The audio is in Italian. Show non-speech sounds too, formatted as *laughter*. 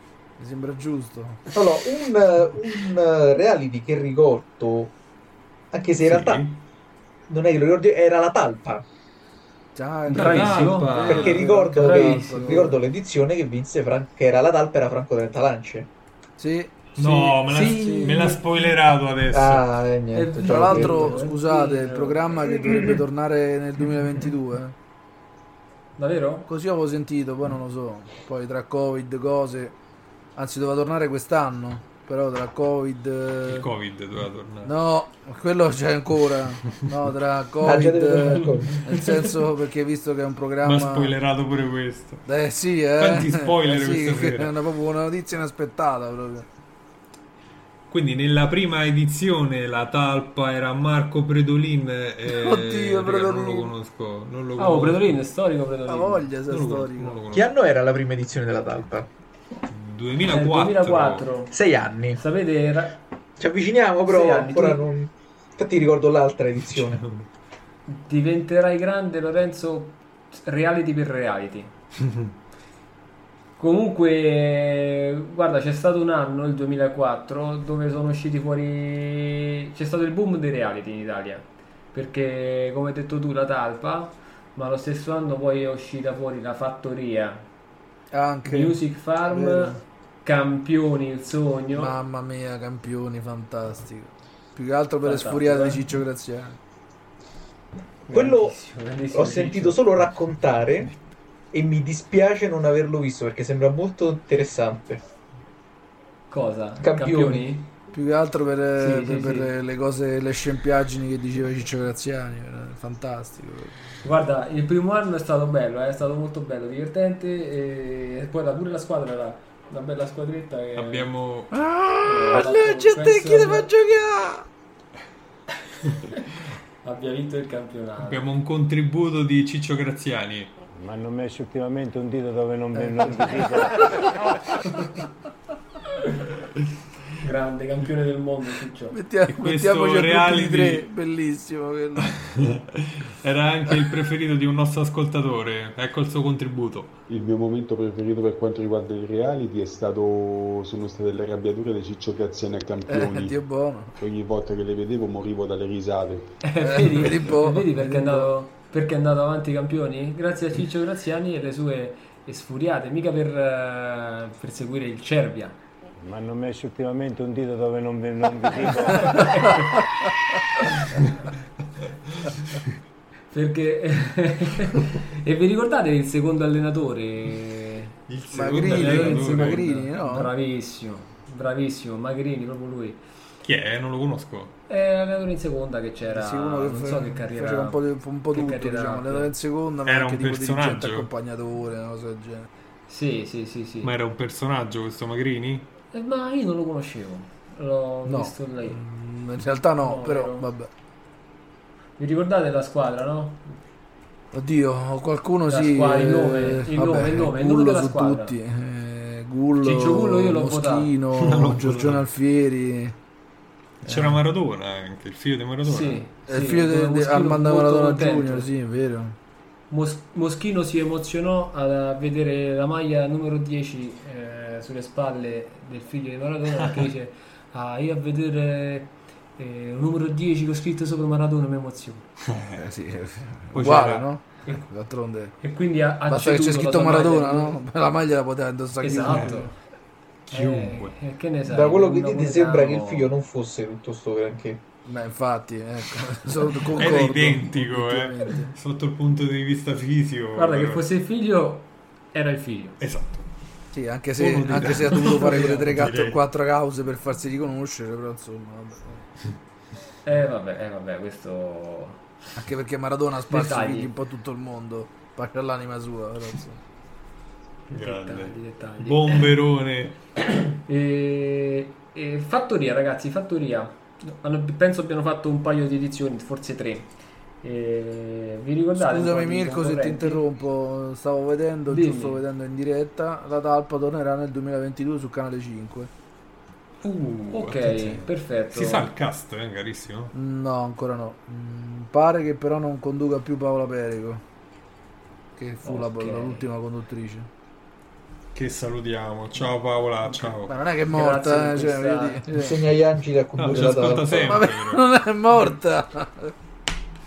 mi sembra giusto Allora, un, un eh, reality che ricordo, anche se in realtà non è che lo ricordo, era la talpa. Già, Bravissimo. bravo. Perché ricordo, Bravo. che, Bravissimo. ricordo l'edizione che vinse, Fran- che era la talpa, era Franco Trentalance. Sì. No, me, l'ha, Sì. me l'ha spoilerato adesso. Ah, eh, E niente. tra ciao, l'altro, Pietro. scusate, il programma che dovrebbe tornare nel 2022. eh. Davvero? Così avevo sentito, poi non lo so. Poi tra Covid, cose. Anzi, doveva tornare quest'anno. però tra Covid... eh, Il Covid doveva tornare. No, quello c'è ancora. No, tra Ah, già deve tornare il Covid. Covid. Nel senso perché visto che è un Ma ha programma... spoilerato pure questo. Eh sì, eh. Quanti spoiler Eh, sì, questa sera. *laughs* È una, proprio una notizia inaspettata proprio. Quindi nella prima edizione la talpa era Marco Predolin. eh, *laughs* Oddio, perché Non lo Predolin. conosco. Non lo Ah, oh, conosco. Predolin, è storico Predolin. La voglia, se Non è lo conosco, non storico. lo conosco. Che anno era la prima edizione della talpa? Nel 2004. 2004. Sei anni. Sapete, era- Ci avviciniamo, Sei però anni, ancora tu- non. Infatti ricordo l'altra edizione. diventerai grande Lorenzo reality per reality. Comunque, guarda, c'è stato un anno, il 2004, dove sono usciti fuori... C'è stato il boom dei reality in Italia, perché come hai detto tu la talpa, ma lo stesso anno poi è uscita fuori la fattoria, Anche... Music Farm, Vero. Campioni, il sogno. Mamma mia, campioni, fantastico. Più che altro per le Fantastico, sfuriate eh. di Ciccio Graziani. Quello Cioè, Grandissimo, grandissimo Ho sentito Ciccio. solo raccontare e mi dispiace non averlo visto perché sembra molto interessante. Cosa? Campioni. Più che altro per, eh, Sì, per- sì, per le cose, le scempiaggini che diceva Ciccio Graziani. era Fantastico. Guarda, il primo anno è stato bello, eh, è stato molto bello, divertente e, e poi la, pure la squadra era una bella squadretta che... Abbiamo Ah, fatto- leggi a te penso- chi ti fa giocare! abbia vinto il campionato. Abbiamo un contributo di Ciccio Graziani. Mi hanno messo ultimamente un dito dove non mi non mi dicono. Grande campione del mondo *laughs* Ciccio. Mettia- E questo mettiamoci a tutti reality- di tre, bellissimo *laughs* quello. Era anche il preferito di un nostro ascoltatore. Ecco il suo contributo. Il mio momento preferito per quanto riguarda i reality è stato, sono state le arrabbiature di Ciccio Graziani a Eh, Campioni. Dio buono. Ogni volta che le vedevo morivo dalle risate. Eh, vedi, vedi un po', vedi vedi perché, è un po'. andato, perché è andato avanti campioni? Grazie a Ciccio Graziani e le sue sfuriate, mica per, eh, per seguire il Cervia. Mi hanno messo ultimamente un dito dove non vi non vi dicono. Perché... *laughs* e vi ricordate il secondo allenatore? Il secondo Magrini, allenatore. Lorenzo Magrini, no? Bravissimo, bravissimo, Magrini, proprio lui. Chi è? Non lo conosco. È l'allenatore in seconda che c'era, Sì, uno che non fa- so che carriera. faceva un po', di, un po che tutto, carriera diciamo, abbia. allenatore in seconda, ma Era anche un tipo dirigente personaggio. accompagnatore, una cosa del genere. Sì, sì, sì, sì. Ma era un personaggio questo Magrini? Eh, Ma io non lo conoscevo. L'ho No, visto lei. mm, in realtà no, No, però vero. vabbè. Vi ricordate la squadra, no? Oddio, qualcuno La sì. squadra, il eh, nome, il nome, il nome, il nome Gullo della su squadra. tutti. eh, Gullo, Ciccio Gullo io l'ho *laughs* votato. Moschino, eh, Giorgione Alfieri. C'era Maradona anche, il figlio di Maradona. Sì, È il sì, figlio dove di Moschino Armando molto Maradona contento. Junior, sì, è vero. Mos- Moschino si emozionò a vedere la maglia numero 10 eh, sulle spalle del figlio di Maradona *laughs* perché dice ah io a vedere eh, un numero 10 che ho scritto sopra Maradona mi emoziono Eh, sì, è vero. Poi uguale, c'era- no? Ecco, D'altronde. e quindi ha, ha Basta che c'è ceduto la scritto sua Maradona, maglia. no? *laughs* La maglia la poteva indossare esatto Chiunque. Eh, eh, che ne sai Da quello un che dite napoletano- sembra che il figlio non fosse tutto sto granché. Ma infatti, ecco, *laughs* sono concordo. Era identico, eh. effettivamente. Sotto il punto di vista fisico. guarda che però- fosse il figlio era il figlio Esatto. Sì, anche se, Uno di anche se ha tanti. dovuto fare quelle Uno di 3 tanti. 4, cause per farsi riconoscere, però insomma, vabbè. eh vabbè eh, vabbè questo anche perché Maradona ha sparso i Dettagli. figli un po' tutto il mondo, pace all'anima sua, però insomma. Grande. Boh. dettagli, dettagli. Bomberone. E, e Fattoria, ragazzi, Fattoria. Hanno- penso abbiano fatto un paio di edizioni, forse tre. E, vi ricordate? un po' Scusami di Mirko se ti concorrenti? interrompo, stavo vedendo, Dimmi. giusto vedendo in diretta, la talpa tornerà nel 2022 su canale 5. Uh, Ok, attenzione. perfetto. Si sa il cast, eh, carissimo. No, ancora no. Mm, pare che però non conduca più Paola Perico, che fu la- Ok. l'ultima conduttrice. Che salutiamo. Ciao Paola, ciao. Ma non è che è Grazie morta, eh, di cioè, questa- voglio dire, *laughs* cioè, Insegna agli angeli a No, condurre ci la ascolta talpa. sempre. Vabbè, però. non è morta.